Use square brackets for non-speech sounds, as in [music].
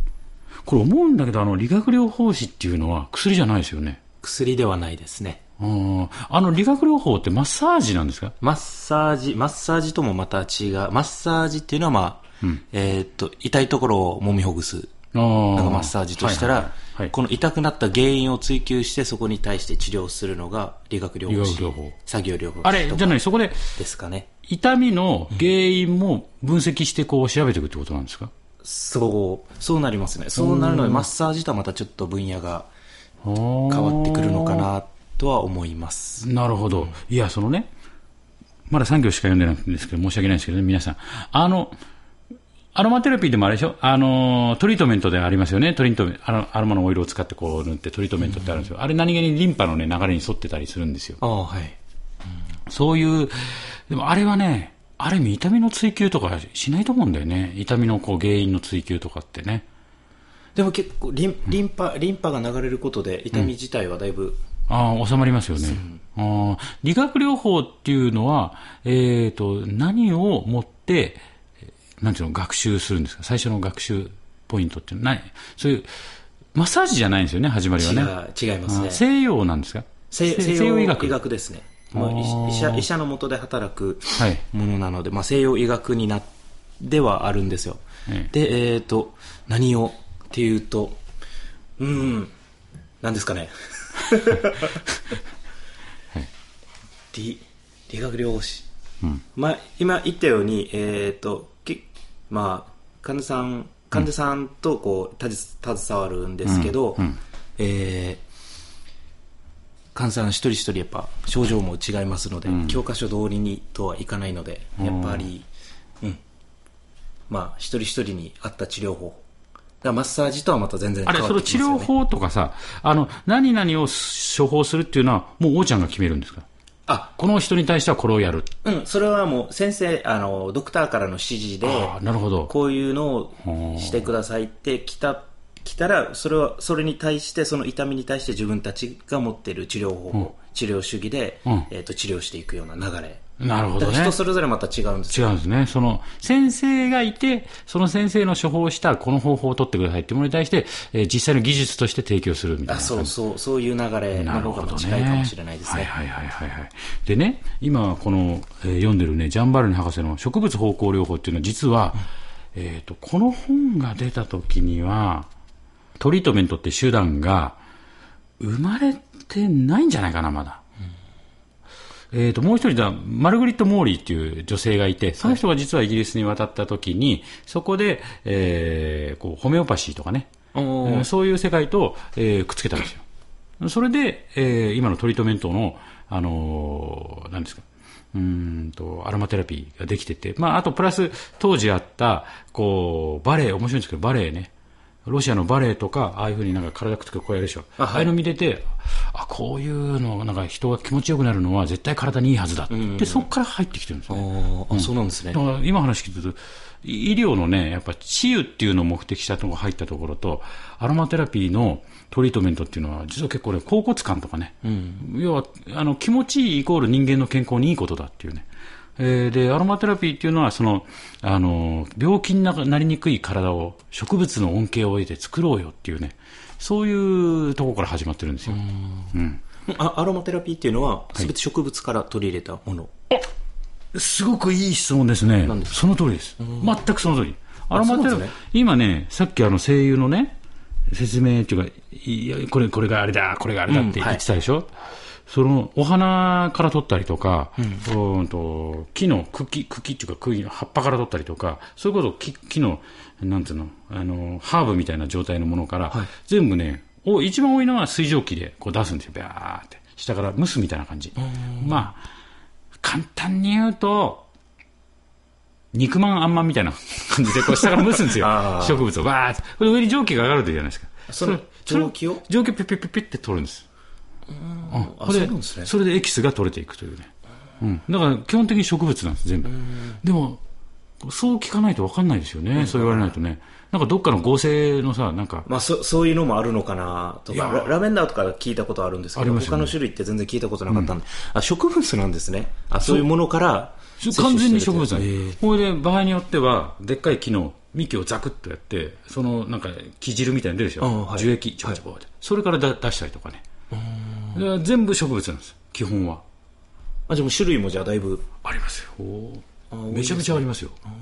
これ思うんだけど、あの、理学療法士っていうのは薬じゃないですよね。薬ではないですね。うんあの、理学療法ってマッサージなんですかマッサージ、マッサージともまた違う。マッサージっていうのはまあ、えーっと、痛いところを揉みほぐす。あーなんかマッサージとしたら、はいはいはいこの痛くなった原因を追求して、そこに対して治療するのが理学療法士。理学療法作業療法士あれ、とじゃかない、そこでですかね。痛みの原因も分析してこう調べていくってことなんですかそう、そうなりますね。そうなるので、マッサージとはまたちょっと分野が変変わわってくるのかなとは思います。なるほど、いや、そのね、まだ3行しか読んでないんですけど、申し訳ないんですけどね、皆さん、あの、アロマテラピーでもあれでしょ、あのトリートメントでありますよね、トリートメントあのアロマのオイルを使ってこう塗ってトリートメントってあるんですよ、あれ、何気にリンパの、ね、流れに沿ってたりするんですよ、ああ、はい。そういう、でもあれはね、ある意味、痛みの追求とかしないと思うんだよね、痛みのこう原因の追求とかってね。でも結構リン、リンパ、リンパが流れることで、痛み自体はだいぶああ、収まりますよね。ああ理学療法っていうのは、えっ、と、何をもって、えーなんていうの、学習するんですか最初の学習ポイントっていうのはない。そういう、マッサージじゃないんですよね、始まりはね。違う違いますあねー西洋なんですか西西西洋洋医医学学。ですね、まあ、医医者医者の下で働くはいものなので、まあ、西洋医学になではあるんですよ、えで、えー、と何をっていうとうーん何です [laughs] かね、理理学療法士、まあ、今言ったように、えーとけまあ、患者さん患者さんとこうたじ携わるんですけど、えー患者さん一人一人やっぱ症状も違いますので、教科書通りにとはいかないのでやっぱり、うんまあ、一人一人に合った治療法だからマッサージとはまた全然あ変れ、わっそてきまのす治よ、療ね、法とかさ、あの、何々を処方するっていうのは、もう王ちゃんが決めるんですかあこの人に対してはこれをやる。うん、それはもう先生あのドクターからの指示でああ、なるほど。こういうのをしてくださいって来た来たらそれはそれに対してその痛みに対して自分たちが持っている治療法、治療主義で、うんえー、と治療していくような流れなるほだどからね。人それぞれまた違うんです違うんですね。その、先生がいて、その先生の処方したこの方法を取ってくださいっていうものに対して、えー実際の技術として提供するみたいあな。そうそうそういう流れなのる方ほどがね。近いかもしれないですねはいはいはいはいはい。でね、今この、えー読んでるね、ジャンバルニ博士の植物方向療法っていうのは実は、えっ、と、この本が出た時には、トリートメントって手段が生まれてないんじゃないかな、まだ。えー、ともう一人だマルグリット・モーリーっていう女性がいてその人が実はイギリスに渡った時に、そこで、えーこうホメオパシーとかね、えーそういう世界と、えーくっつけたんですよそれで、えー今のトリートメントの、あのーなんですかうーんとアロマテラピーができてて、まあ、あとプラス当時あったこうバレエ面白いんですけどバレエねロシアのバレエとか、ああいうふうになんか体くっつけてこうやるでしょ。あ,、あいうの見てて、あ、こういうの、なんか人が気持ちよくなるのは絶対体にいいはずだって、そこから入ってきてるんですね。おーあそうなんですねだから今話聞いてると、い医療のね、やっぱ治癒っていうのを目的したところが入ったところと、アロマテラピーのトリートメントっていうのは、実は結構ね、甲骨感とかね、要はあの気持ちいいイコール人間の健康にいいことだっていうね。えーで、アロマテラピーっていうのは、その、あの、病気にななりにくい体を植物の恩恵を得て作ろうよっていうね、そういうところから始まってるんですよ。あアロマテラピーっていうのは全て植物から取り入れたもの、すごくいい質問ですね。その通りです。全くその通り。アロマテラそピー、うなんです今ね、さっきあの声優のね、説明っていうか、いやこれ、これがあれだ、これがあれだって言ってたでしょ、その、お花から取ったりとか、うんと、木の茎、茎っていうか、茎の葉っぱから取ったりとか、そういうこと木、木の、なんていうの、あの、ハーブみたいな状態のものから、全部ね、お一番多いのは水蒸気でこう出すんですよ、ビャーって。下から蒸すみたいな感じ。まあ、簡単に言うと、肉まんあんまんみたいな [laughs] 感じで、こう下から蒸すんですよ。植物をわーって。これ上に蒸気が上がるといいじゃないですか。そのれ蒸気を蒸気をピュピュピュピュって取るんです。うんあこれそうなんですねそれでエキスが取れていくというね。うん。だから基本的に植物なんです、全部。でも、そう聞かないと分かんないですよね。そう言われないとね。なんかどっかの合成のさ、なんか、まあ、そそういうのもあるのかなといやかララベンダーとか聞いたことあるんですけありど、ますよね他の種類って全然聞いたことなかったんで、あ植物なんですねあそういうものから完全に植物摂なん取してるとです。これで場合によっては、でっかい木の幹をザクッとやって、そのなんか木汁みたいに出るでしょ、うんはい樹液、ちょこちょこってそれからだ出したりとかね、だから全部植物なんです、基本は。あじゃあもう種類もじゃあだいぶありますよ、めちゃめちゃありますよ、